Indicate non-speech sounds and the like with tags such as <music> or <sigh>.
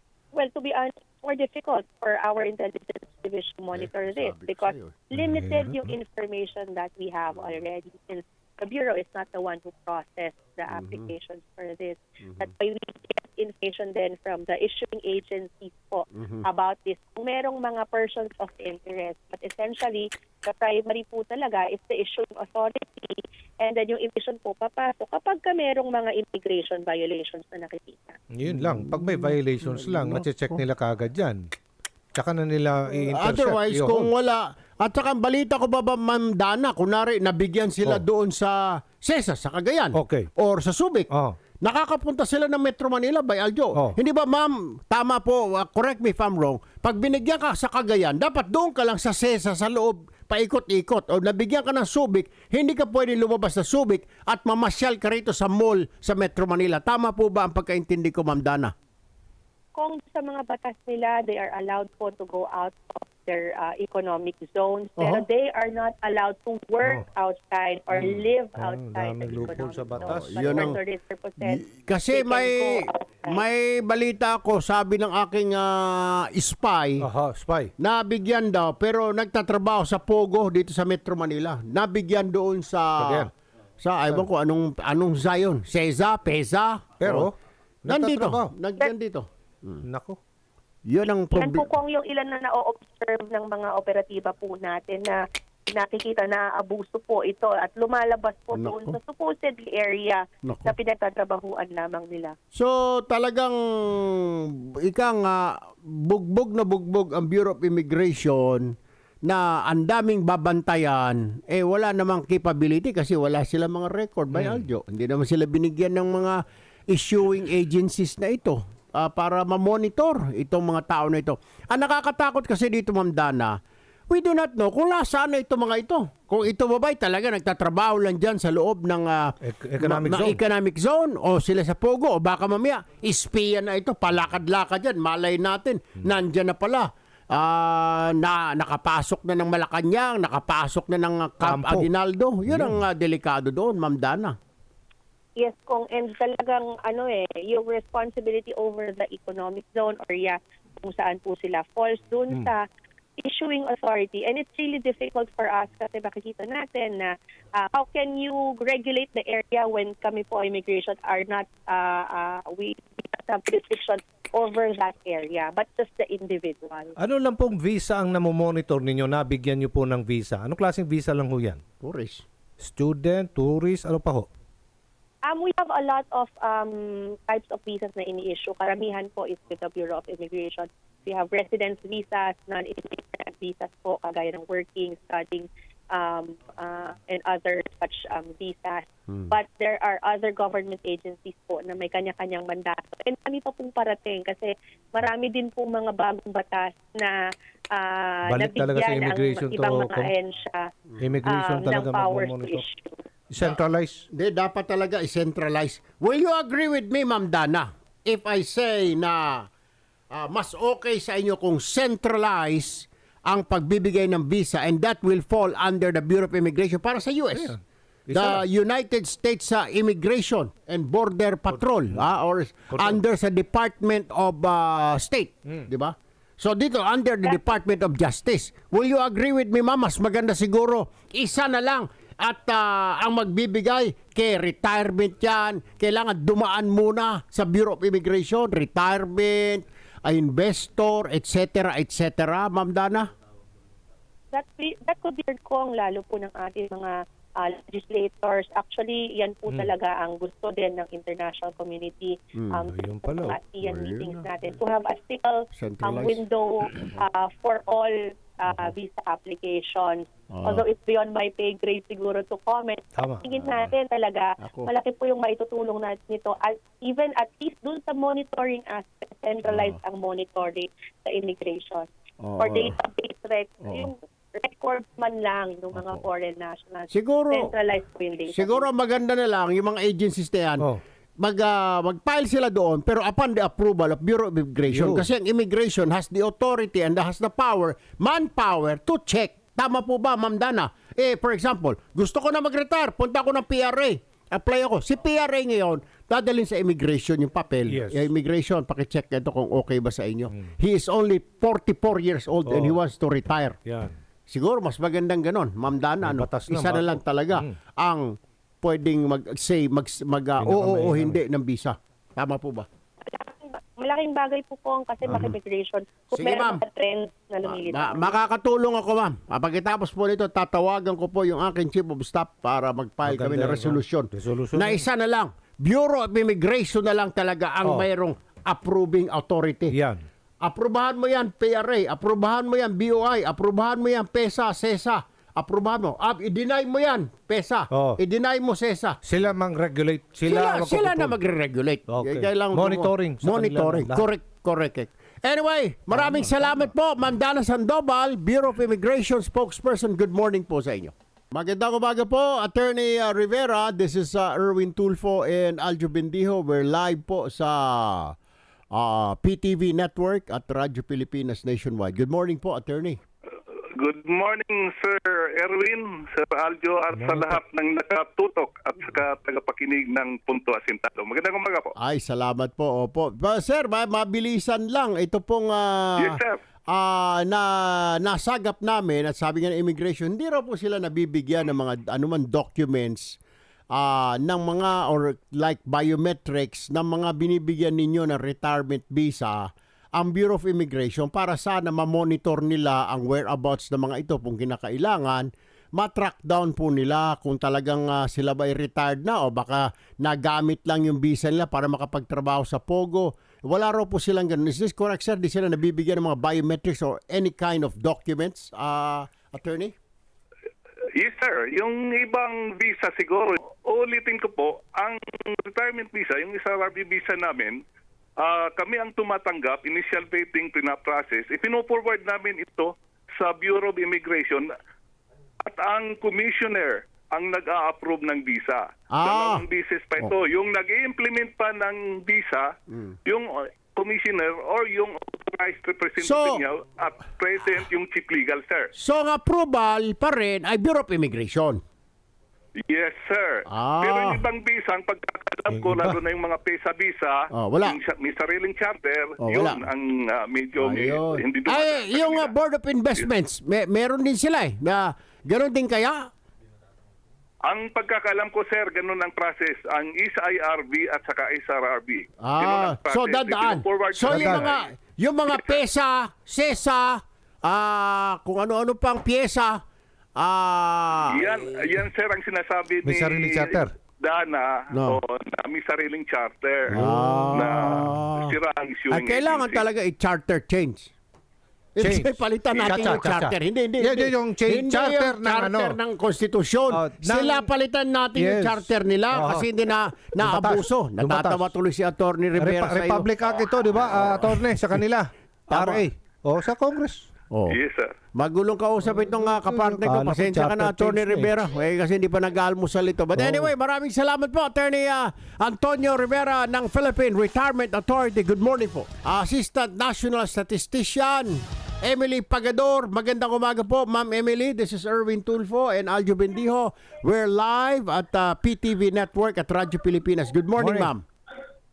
Well, to be honest, more difficult for our intelligence division to monitor this sabi ko because sa'yo. limited yung information that we have already since the Bureau is not the one who processed the applications for this. That's why we get information then from the issuing agencies po about this. Kung merong mga persons of interest, but essentially, the primary po talaga is the issuing authority and then yung information po papasok kapag ka merong mga immigration violations na nakikita. Yun lang. Pag may violations lang, check nila kagad yan. Tsaka na nila i-intercept. Otherwise, i-hold. kung wala... At saka ang balita ko ba ba, Ma'am Dana, kunwari, nabigyan sila Oh. doon sa CESA, sa Cagayan. Okay. Or sa Subic. Oh. Nakakapunta sila ng Metro Manila by Aljo. Oh. Hindi ba, ma'am, tama po, uh, correct me if I'm wrong, pag binigyan ka sa Cagayan, dapat doon ka lang sa CESA, sa loob, paikot-ikot. O nabigyan ka ng Subic, hindi ka pwede lumabas sa Subic at mamasyal ka rito sa mall sa Metro Manila. Tama po ba ang pagkaintindi ko, Ma'am Dana? Kung sa mga batas nila, they are allowed po to go out of their uh, economic zones. Uh-huh. Pero they are not allowed to work outside or live Oh, outside the economic sa batas. zone. Yun ang- 33%, Kasi may may balita ako, sabi ng aking ah, spy, Aha, spy. nabigyan daw pero nagtatrabaho sa Pogo dito sa Metro Manila. Nabigyan doon sa Cagayan. sa aywan ko anong anong Zion, Ceza, Peza. Pero, Oh. nandito, nagtatrabaho. nandyan dito. Nako. Yun ang Yan po problema. kung yung ilan na na-observe ng mga operatiba po natin na nakikita na abuso po ito at lumalabas po Nako. doon sa supposed area Nako. na pinagtatrabahuan lamang nila. So talagang ika nga bugbog na bugbog ang Bureau of Immigration na ang daming babantayan eh wala namang capability kasi wala sila mga record by Aljo. Hindi naman sila binigyan ng mga issuing agencies na ito ah, para ma-monitor itong mga tao na ito. Ang nakakatakot kasi dito Ma'am Dana, we do not know kung nasaan na itong mga ito. Kung ito ba ba'y talaga nagtatrabaho lang dyan sa loob ng Ec- economic ma- zone. economic zone o sila sa Pogo o baka mamaya ispiya na ito, palakad-lakad yan, malay natin, Hmm. nandyan na pala. Ah, na nakapasok na ng Malacanang, nakapasok na ng Camp Campo. Aguinaldo. Yun ang ah, delikado doon, Ma'am Dana. Yes, kung and talagang ano eh, yung responsibility over the economic zone or yeah, kung saan po sila falls dun Hmm. sa issuing authority. And it's really difficult for us kasi makikita natin na uh, how can you regulate the area when kami po immigration are not, uh, uh, we have jurisdiction over that area, but just the individual. Ano lang pong visa ang namomonitor ninyo? Nabigyan nyo po ng visa. Anong klaseng visa lang ho yan? Tourist. Student, tourist, ano pa ho? Um, we have a lot of um, types of visas na ini-issue. Karamihan po is with the Bureau of Immigration. We have residence visas, non-immigrant visas po, kagaya ng working, studying, um, uh, and other such um, visas. But there are other government agencies po na may kanya-kanyang mandato. And kami pa pong parating kasi marami din po mga bagong batas na uh, Balik talaga sa immigration ang ibang to- mga ahensya Immigration um, ng talaga powers to issue. Centralized? Hindi, dapat talaga i-centralize. Will you agree with me, Ma'am Dana, if I say na ah, mas okay sa inyo kung centralize ang pagbibigay ng visa and that will fall under the Bureau of Immigration para sa US? Isa The lang. United States sa Immigration and Border Patrol ah, or under sa Department of ah, State, Hmm. di ba? So dito under the Department of Justice. Will you agree with me, ma'am? Mas maganda siguro isa na lang at ah, ang magbibigay kay retirement yan. Kailangan dumaan muna sa Bureau of Immigration, retirement, ah, investor, etc., etc. Ma'am Dana? that be, that could be kung lalo po ng ating mga uh, legislators. Actually, yan po talaga ang gusto din ng international community. Um, Ayun pala, mga oh. ASEAN meetings na. natin to have a single um, window uh, <clears throat> for all uh, visa applications. Although it's beyond my pay grade siguro to comment. Tama. Tingin natin talaga, Ako. malaki po yung maitutulong natin nito. At even at least dun sa monitoring aspect, centralized ang monitoring sa immigration. Oo. For database rec, Oo. yung record man lang ng mga foreign nationals. Siguro, Centralized po yung data. Siguro maganda na lang yung mga agencies na yan. Oh. Mag, ah, mag-file sila doon pero upon the approval of Bureau of Immigration Yun. kasi ang immigration has the authority and has the power, manpower to check. Tama po ba, Ma'am Dana? Eh, for example, gusto ko na mag-retire, punta ako ng PRA. Apply ako. Si PRA ngayon, dadalhin sa immigration yung papel. Yes. Eh, immigration, pakicheck ito kung okay ba sa inyo. He is only 44 years old and he Oh. wants to retire. Yan. Siguro mas magandang ganon. Ma'am Dana, ano, isa na lang talaga Mm. ang pwedeng mag-say, mag, mag, ah, oo o hindi ng visa. Tama po ba? Malaking bagay po po ang kasi maka-immigration. Kung Sige, ma'am. meron mga trends na Ma- lumilitaw. makakatulong ako, ma'am. Ah, Pagkatapos po nito, tatawagan ko po yung aking chief of staff para mag-file kami ng yun? Resolution Na isa na lang. Bureau of Immigration na lang talaga ang Oh. mayroong approving authority. Yan. Aprubahan mo yan, PRA. Aprubahan mo yan, BOI. Aprubahan mo yan, PESA, SESA. Aprubahan mo. Ah, i-deny mo yan, PESA. Oh. I-deny mo, SESA. Sila mang-regulate. Sila, Sila, sila, na magre-regulate. Okay. Kailangan Monitoring sa Monitoring. correct. correct. Anyway, maraming salamat po, Ma'am Dana Sandoval, Bureau of Immigration spokesperson. Good morning po sa inyo. Magandang umaga po, Attorney uh, Rivera. This is uh, Erwin Tulfo and Aljo Bendijo. We're live po sa uh, PTV Network at Radyo Pilipinas Nationwide. Good morning po, Attorney. Good morning, Sir Erwin, Sir Aljo, at sa lahat ng nakatutok at saka tagapakinig ng Punto Asintado. Magandang umaga po. Ay, salamat po. Opo. Ba, sir, ma- mabilisan lang. Ito pong ah, Yes, sir. ah, na nasagap namin at sabi nga ng immigration, hindi raw po sila nabibigyan ng mga anuman documents ah, ng mga or like biometrics ng mga binibigyan ninyo ng retirement visa ang Bureau of Immigration para sana ma-monitor nila ang whereabouts ng mga ito kung kinakailangan ma-track down po nila kung talagang ah, sila ba ay retired na o baka nagamit lang yung visa nila para makapagtrabaho sa Pogo. Wala raw po silang ganun. Is this correct, sir? Di sila nabibigyan ng mga biometrics or any kind of documents, ah, attorney? Yes, sir. Yung ibang visa siguro, ulitin ko po, ang retirement visa, yung isa visa namin, ah, kami ang tumatanggap, initial dating, pina-process, ipino-forward namin ito sa Bureau of Immigration at ang commissioner ang nag-a-approve ng visa. Ah. Dalawang beses pa ito. Yung nag-implement pa ng visa, yung uh, commissioner or yung authorized representative So- niya at present yung chief legal, sir. So, ang approval pa rin ay Bureau of Immigration. Yes, sir. Ah. Pero yung ibang visa, ang pagkakalam ko, lalo na yung mga PESA-visa, Oh, wala. yung may sariling charter, Oh, yun wala. ang ah, medyo may- hindi dumadaan Ay, yung uh, Board of Investments, may, meron din sila eh. Na, ganun din kaya? Ang pagkakalam ko, sir, ganun ang process. Ang ISA IRB at saka. Ganun Ah, so dadaan. So yung mga yung mga pesa, sesa, ah kung ano-ano pang pyesa, ah Yan, yan, sir, ang sinasabi May ni sariling charter. Dana, No. o, na may sariling charter Ah. na sira ang issuing ay kailangan agency. talaga i-charter change. Change. Ibig palitan natin Cha-cha, yung cha-cha. charter. Hindi, hindi. Yan, hindi. yun yung change- Hindi charter yung ng charter ano. ng konstitusyon. Oh, ng- Sila palitan natin yung Yes. charter nila Oo. kasi hindi na naabuso. Lumatas. Natatawa tuloy si Attorney Rivera Repa- sa iyo. Republic Act ito, di ba? Ah, attorney, sa kanila. Tama. RA. O, sa Congress. Oh. Yes, sir. Magulong kausap itong uh, kapartner ko. Kala ko Pasensya ka na, chapter Attorney na eh. Rivera. Eh, kasi hindi pa nag-almusal ito. But anyway, maraming salamat po, Attorney uh, Antonio Rivera ng Philippine Retirement Authority. Good morning po. Assistant National Statistician, Emily Pagador. Magandang umaga po, Ma'am Emily. This is Erwin Tulfo and Aljo Bendijo. We're live at uh, PTV Network at Radyo Pilipinas. Good morning, Morning. ma'am.